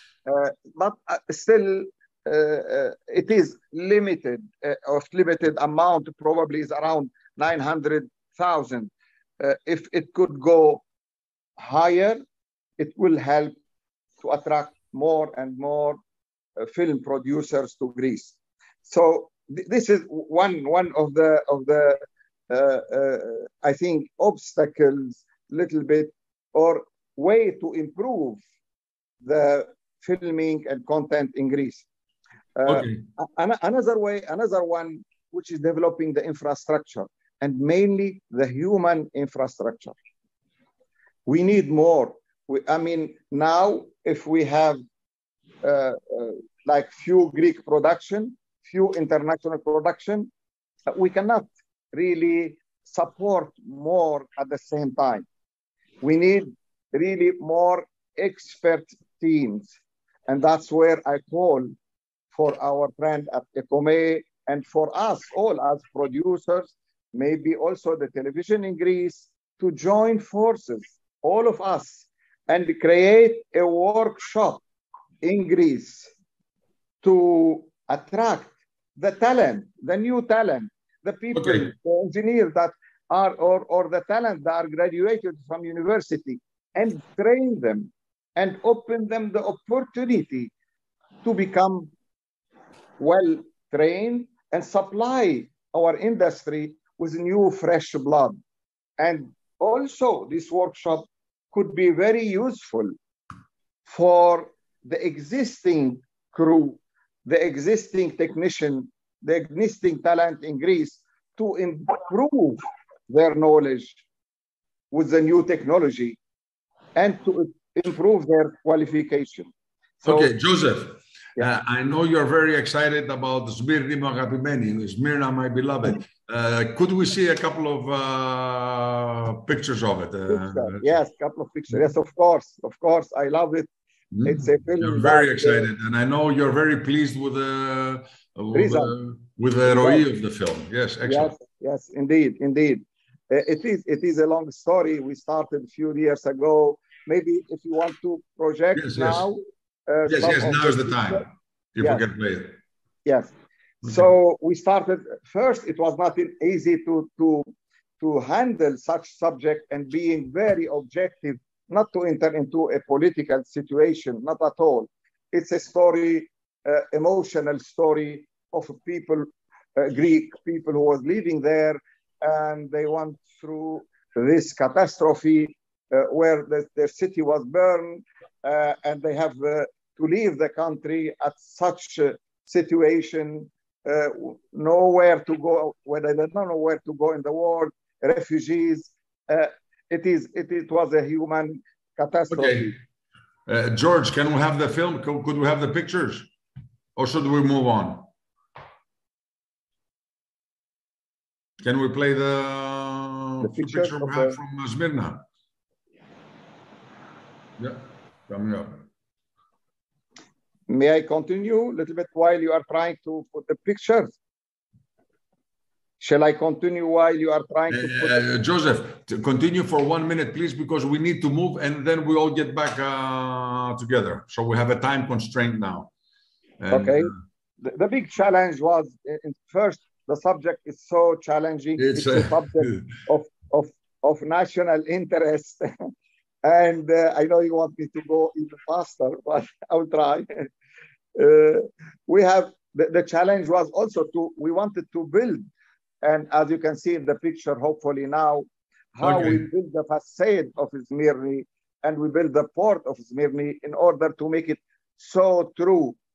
uh, but uh, still uh, uh, it is limited uh, of limited amount, probably is around 900,000. Uh, if it could go higher, it will help to attract more and more uh, film producers to Greece. So th this is one one of the of the uh, uh, I think obstacles, little bit or way to improve the filming and content in Greece. Uh, Okay. an- another way, another one, which is developing the infrastructure and mainly the human infrastructure. We need more. We, I mean, now if we have uh, uh, like few Greek production, few international production, uh, we cannot really support more at the same time. We need really more expert teams. And that's where I call for our friend at EKOME and for us all as producers, maybe also the television in Greece, to join forces, all of us, and create a workshop in Greece to attract the talent, the new talent, the people, Okay. the engineers that are, or, or the talent that are graduated from university and train them and open them the opportunity to become well trained and supply our industry with new fresh blood. And also, this workshop could be very useful for the existing crew, the existing technician, the existing talent in Greece to improve their knowledge with the new technology and to improve their qualification. So, okay, Joseph. Yeah. Uh, I know you're very excited about Smyrna, my beloved. Uh, could we see a couple of uh, pictures of it? Uh, picture. Yes, couple of pictures. Yes, of course, of course. I love it. hmm? It's a film. You're very that, uh, excited, and I know you're very pleased with the with Result. the, with the ROI of the film. Yes, excellent. Yes, yes, indeed, indeed. Uh, It is, it is a long story. We started a few years ago. Maybe if you want to project Yes, yes. now. uh, Yes, yes. Now is the time if we can play it. Yes. Okay. So we started first. It was not easy to to to handle such subject and being very objective, not to enter into a political situation, not at all. It's a story, uh, emotional story of people, uh, Greek people who was living there and they went through this catastrophe uh, where the, the city was burned uh, and they have uh, to leave the country at such a situation, uh, nowhere to go, where they don't know where to go in the world, refugees. Uh, it is it, it was a human catastrophe. Okay. Uh, George, can we have the film? Could, could we have the pictures? Or should we move on? Can we play the, The picture picture we of have the- from uh, Smyrna? Yeah, coming up. May I continue a little bit while you are trying to put the pictures? Shall I continue while you are trying to put the Uh, Joseph, to continue for one minute, please, because we need to move and then we all get back uh, together. So we have a time constraint now. And, Okay. uh, the, the big challenge was in in first the subject is so challenging It's it's, a uh, subject of of of national interest and uh, i know you want me to go even faster but i'll try. Uh, we have the, the challenge was also to we wanted to build. And as you can see in the picture hopefully now how we build the facade of Smyrni and we build the port of Smyrni in order to make it so true.